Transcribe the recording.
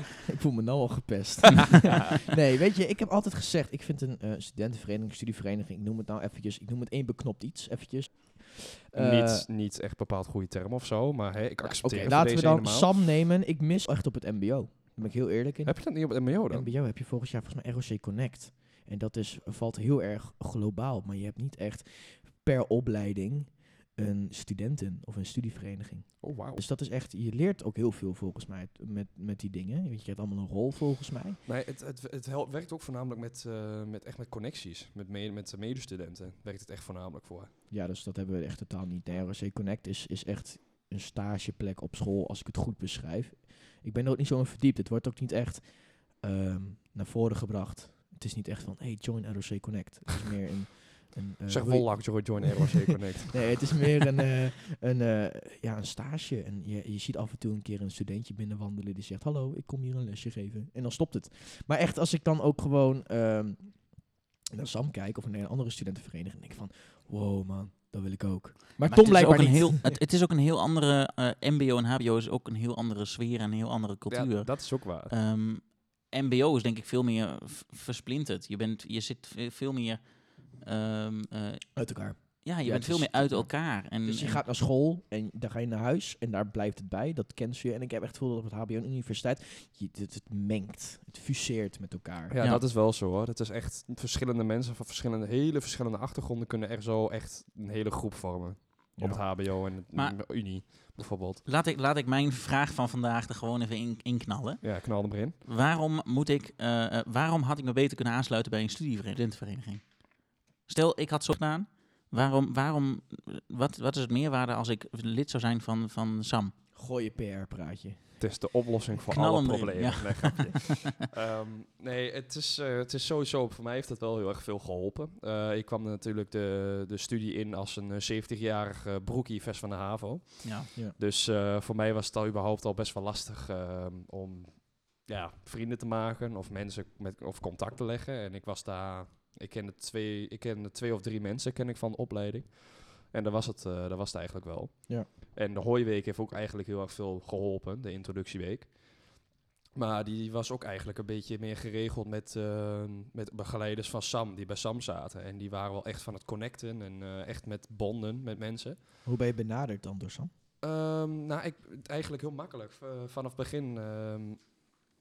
ik voel me nou al gepest. nee, weet je, ik heb altijd gezegd... Ik vind een eh, studentenvereniging, studievereniging... Ik noem het nou eventjes... Ik noem het één beknopt iets, eventjes. Eh, niet, niet echt bepaald goede term of zo, maar hey, ik Nou, Oké, accepteer het voor laten we deze dan eenmaal. Sam nemen. Ik mis echt op het mbo. Daar ben ik heel eerlijk in. Heb je dat niet op het mbo dan? MBO heb je volgend jaar volgens mij ROC Connect. En dat is, valt heel erg globaal. Maar je hebt niet echt per opleiding een studenten- of een studievereniging. Oh, wauw. Dus dat is echt, je leert ook heel veel volgens mij t- met, met die dingen. Want je krijgt allemaal een rol volgens mij. Nee, het, het, het hel- werkt ook voornamelijk met, eh, met, echt met connecties. Met, me- met eh, medestudenten werkt het echt voornamelijk voor. Ja, dus dat hebben we echt totaal niet. Nee, ROC Connect is, is echt een stageplek op school, als ik het goed beschrijf. Ik ben er ook niet zo in verdiept. Het wordt ook niet echt ehm, naar voren gebracht. Het is niet echt van, hey, join ROC Connect. Het is meer een... een eh, zeg hoe je- vol lang, Join ROC Connect. Nee, het is meer een, eh, een, eh, ja, een stage. En je, je ziet af en toe een keer een studentje binnenwandelen die zegt: Hallo, ik kom hier een lesje geven. En dan stopt het. Maar echt, als ik dan ook gewoon ehm, naar Sam kijk of naar een andere studentenvereniging, denk ik van: Wow, man, dat wil ik ook. Maar, Maar het Tom is ook blijkbaar een niet. heel, het, het is ook een heel andere. eh, MBO en HBO is ook een heel andere sfeer en een heel andere cultuur. Ja, dat is ook waar. Ehm, MBO is denk ik veel meer v- versplinterd. Je, bent, je zit ve- veel meer. ehm, eh, uit elkaar. ja, je het bent veel is- meer uit elkaar. En, Dus je en- gaat naar school en daar ga je naar huis en daar blijft het bij. Dat kent je. En ik heb echt het gevoel dat op het HBO en universiteit je, het, het mengt, het fuseert met elkaar. Ja, Ja. dat is wel zo hoor. Het is echt verschillende mensen van verschillende, hele verschillende achtergronden kunnen er zo echt een hele groep vormen. Op het Ja. HBO en het Maar- Unie bijvoorbeeld. laat, ik, laat ik mijn vraag van vandaag er gewoon even in, in knallen. Ja, knal hem erin. Waarom, moet ik, eh, eh, waarom had ik me beter kunnen aansluiten bij een studievereniging? Stel, ik had zo gedaan. Waarom, waarom, wat, wat is het meerwaarde als ik lid zou zijn van, van SAM? Gooi je PR-praatje. Het is de oplossing voor Knal alle hem erin, problemen. ja. Nee, grapje. Ehm, nee, het is, eh, het is sowieso, voor mij heeft het wel heel erg veel geholpen. Eh, ik kwam natuurlijk de, de studie in als een eh, 70-jarig eh, broekie vers van de HAVO. Ja. Dus eh, voor mij was het al überhaupt al best wel lastig ehm, om ja, vrienden te maken of mensen met, of contact te leggen. En ik was daar, ik kende twee, ik kende twee of drie mensen ken ik van de opleiding. En daar was het, eh, daar was het eigenlijk wel. Ja. En de hooiweek heeft ook eigenlijk heel erg veel geholpen, de introductieweek. Maar die was ook eigenlijk een beetje meer geregeld met, eh, met begeleiders van Sam, die bij Sam zaten. En die waren wel echt van het connecten en eh, echt met bonden met mensen. Hoe ben je benaderd dan door Sam? Ehm, nou, ik, het eigenlijk heel makkelijk. V- eh, vanaf het begin ehm,